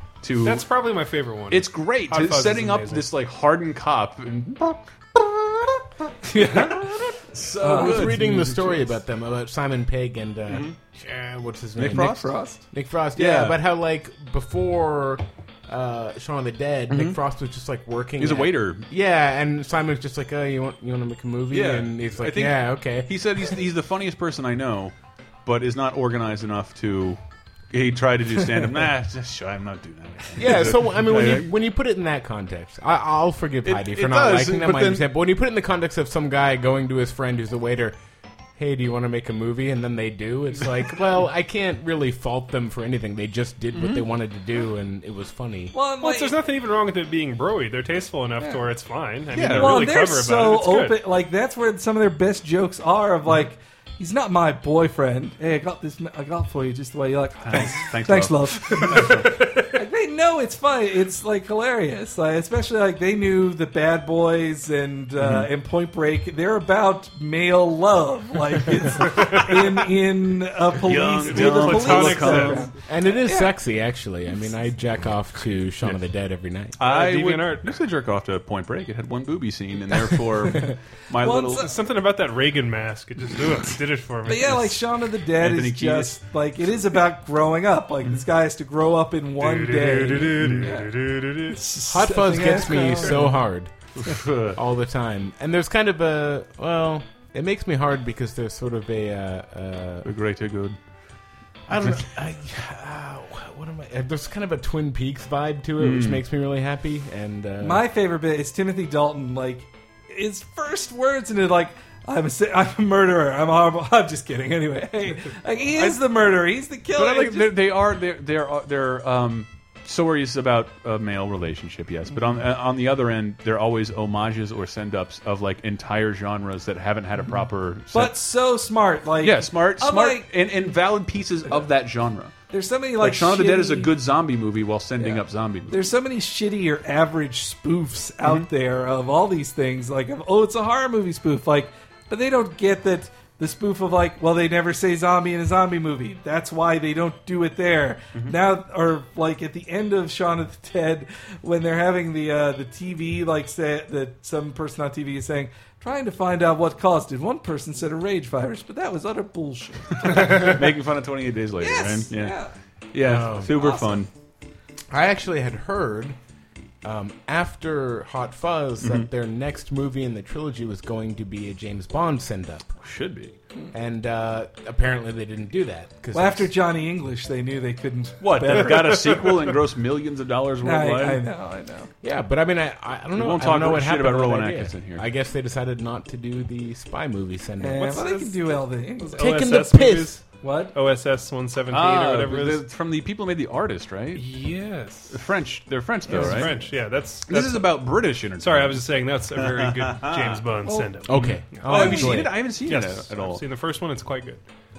To That's probably my favorite one. it's great. Hot It's Fuzz is setting up amazing. this like hardened cop and so I was good. reading the story about them about Simon Pegg and uh, uh, what's his name? Nick Frost? Frost. Nick Frost. Yeah, Mm-hmm. Yeah. about how like before uh, Shaun of the Dead, Mm-hmm. Nick Frost was just like working. He's a at- waiter. Yeah, and Simon's just like, oh, you want you want to make a movie? Yeah, and he's I like, think yeah, okay. He said he's he's the funniest person I know, but is not organized enough to. He tried to do stand up. nah, just, sure, I'm not doing that. yeah, so I mean, when Yeah, you when you put it in that context, I, I'll forgive It- Heidi it for not does, liking that but might then- be sad, But when you put it in the context of some guy going to his friend who's a waiter, hey, do you want to make a movie? And then they do. It's like, well, I can't really fault them for anything. They just did what they Mm-hmm. wanted to do, and it was funny. Well, and, Well, like, there's nothing even wrong with it being broy. They're tasteful enough to where it's fine. I mean, Yeah. they're well, really they're clever so about it. It's open. good. Like that's where some of their best jokes are. Of like, he's not my boyfriend. Hey, I got this. I got for you just the way you like. Thanks, thanks, Thanks, love. love. like, they no, it's fun. It's like hilarious. Like, especially like they knew the Bad Boys and uh, Mm-hmm. and Point Break. They're about male love, like it's in in a police Young, with young, a police platonic background. love. And it is sexy, actually. I mean, I jack off to Shaun of the Dead every night. I Uh, would DeviantArt. used to jerk off to Point Break. It had one booby scene, and therefore my Well, little it's- Something about that Reagan mask. It just ugh, did it for me. But yeah, like Shaun of the Dead Anthony is Kiedis. just like it is about growing up. Like this guy has to grow up in one day. Do-do-do-do-do-do-do-do-do. Hot Fuzz Something gets me else, so hard all the time. And there's kind of a, well, it makes me hard because there's sort of a, uh, uh, the greater good. I don't know. I, uh, what am I? There's kind of a Twin Peaks vibe to it, Hmm. which makes me really happy. And uh, My favorite bit is Timothy Dalton. Like his first words in it, like I'm a, si- I'm a murderer. I'm horrible. I'm just kidding. Anyway, like he is the murderer. He's the killer. But I like It's they just- they are they're they're they're um, stories about a male relationship, yes. But on uh, on the other end, they're always homages or send ups of like entire genres that haven't had a proper. Mm-hmm. but so smart. Like yeah, smart, I'm smart, like- and, and valid pieces of that genre. there's so many Like, like, Shaun of the Dead is a shitty- good zombie movie while sending Yeah. up zombie movies. There's so many shitty or average spoofs out Mm-hmm. there of all these things. Like, of, oh, it's a horror movie spoof. Like, but they don't get that the spoof of like, well, they never say zombie in a zombie movie. That's why they don't do it there Mm-hmm. now. Or like at the end of Shaun of the Dead, when they're having the uh, the TV like say that some person on TV is saying. Trying to find out what caused it. One person said a rage virus, but that was utter bullshit. Making fun of 28 Days Later, Yes, right? yeah. Yeah, yeah, Oh, super fun. I actually had heard um, after Hot Fuzz Mm-hmm. that their next movie in the trilogy was going to be a James Bond send up, Should be. and uh, apparently they didn't do that. Cause Well, after Johnny English, they knew they couldn't. What? better. They've got a sequel and grossed millions of dollars I, worldwide. I know, I know. yeah, but I mean, I, I I don't know. won't I don't talk know what shit happened about to that Rowan idea. Atkinson here. I guess they decided not to do the spy movie send up. Yeah, What's Eh, well, they this- can do all the English. Taking OSS the piss. What? Oh, OSS 117 Ah, or whatever it they're is. from the people who made the artist, right? Yes. The French. They're French, though, It's right? French. Yeah, that's. This that's is about British entertainment. sorry, I was Mm-hmm. just saying that's a very good James Bond send up. Okay. I'll Oh, have you enjoy seen it? I haven't seen Yes, it at all. I've seen the first one. It's quite good.